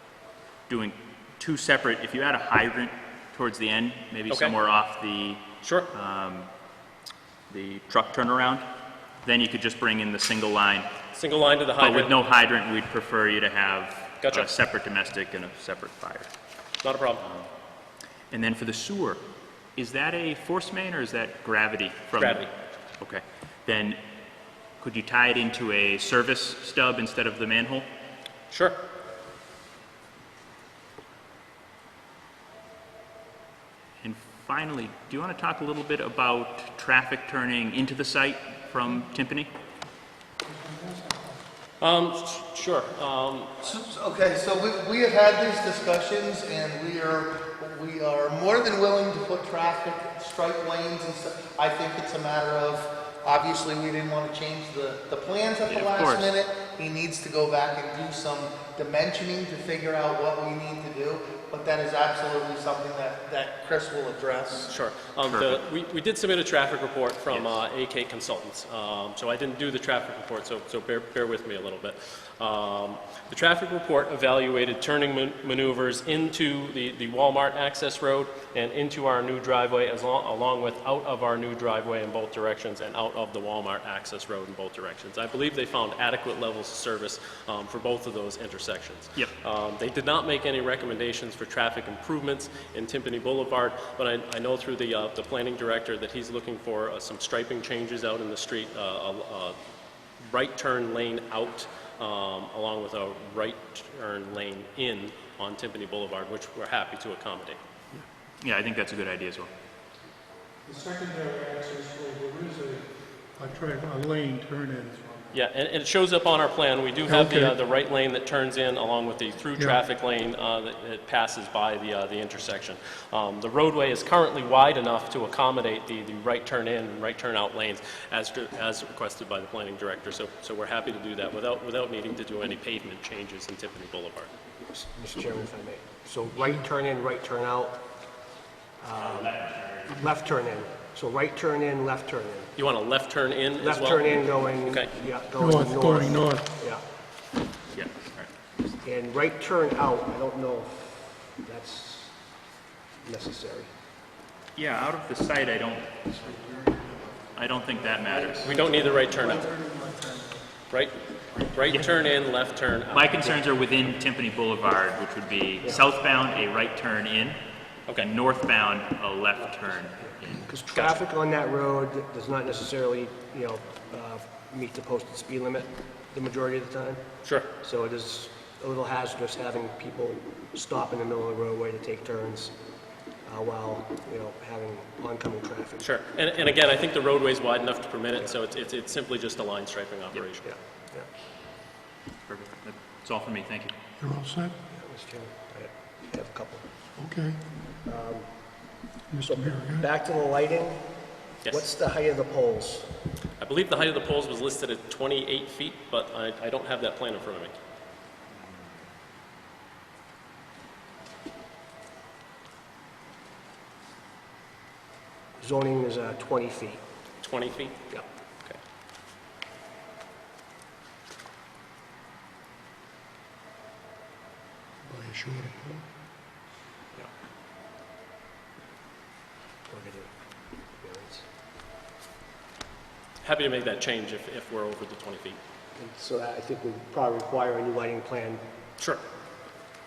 doing two separate, if you add a hydrant towards the end, maybe Okay. somewhere off the, Sure. the truck turnaround, then you could just bring in the single line. Single line to the But with hydrant, no hydrant, we'd prefer you to have Gotcha. a separate domestic and a separate fire. not a problem. Um, And then for the sewer, is that a force main or is that gravity from? Gravity. Okay. Then could you tie it into a service stub instead of the manhole? Sure. And finally, do you want to talk a little bit about traffic turning into the site from Timpani? Um, s- sure. Um, So- so- Okay, so we, we have had these discussions and we are, we are more than willing to put traffic, strike lanes and stuff. I think it's a matter of, obviously, we didn't want to change the, the plans at the Of last course. minute. He needs to go back and do some dimensioning to figure out what we need to do, but that is absolutely something that, that Chris will address. Sure. Um, the, we, we did submit a traffic report from uh, AK Consultants. Um, so I didn't do the traffic report, so, so bear, bear with me a little bit. Um, the traffic report evaluated turning man- maneuvers into the, the Walmart access road and into our new driveway, as long, along with out of our new driveway in both directions and out of the Walmart access road in both directions. I believe they found adequate levels of service um, for both of those intersections. Yep. Um, They did not make any recommendations for traffic improvements in Timpani Boulevard, but I, I know through the, uh, the planning director that he's looking for uh, some striping changes out in the street, uh, a, a right turn lane out, um, along with a right turn lane in on Timpani Boulevard, which we're happy to accommodate. Yeah, I think that's a good idea as well. The secondary access road, there is a, a turn, a lane turn in. Yeah, and, and it shows up on our plan. We do have the, uh, Okay. the right lane that turns in along with the through Yeah. traffic lane, uh, that, that passes by the, uh, the intersection. Um, the roadway is currently wide enough to accommodate the, the right turn in and right turn out lanes as, dr- as requested by the planning director. So, so we're happy to do that without, without needing to do any pavement changes in Tiffany Boulevard. Mr. Chairman, if I may. So right turn in, right turn out. um, Left turn in. So right turn in, left turn in. You want a left turn in as Left well? turn in going, Okay. yeah, North, going going north. north. Yeah. Yeah, all right. And right turn out, I don't know if that's necessary. Yeah, out of the site, I don't, I don't think that matters. We don't need the right turn out. Right, right turn in, left turn out. My concerns are within Timpani Boulevard, which would be southbound, a right turn in. Okay. And northbound, a left turn in. Because traffic on that road does not necessarily, you know, uh, meet the posted speed limit the majority of the time. Sure. So it is a little hazardous having people stop in the middle of the roadway to take turns uh, while, you know, having oncoming traffic. Sure, and, and again, I think the roadway's wide enough to permit it, so it's, it's, it's simply just a line striping operation. Yeah, yeah. Perfect. That's all for me, thank you. You're all set? That was true. I have a couple. Okay. Mr. Mayor, Back to the lighting. What's Yes, the height of the poles? I believe the height of the poles was listed at twenty-eight feet, but I, I don't have that plan in front of me. Zoning is uh, 20 feet. Twenty feet? Yep. Okay. by a shorter pole. We're gonna do variance. Happy to make that change if, if we're over the twenty feet. And So I think we probably require a new lighting plan Sure.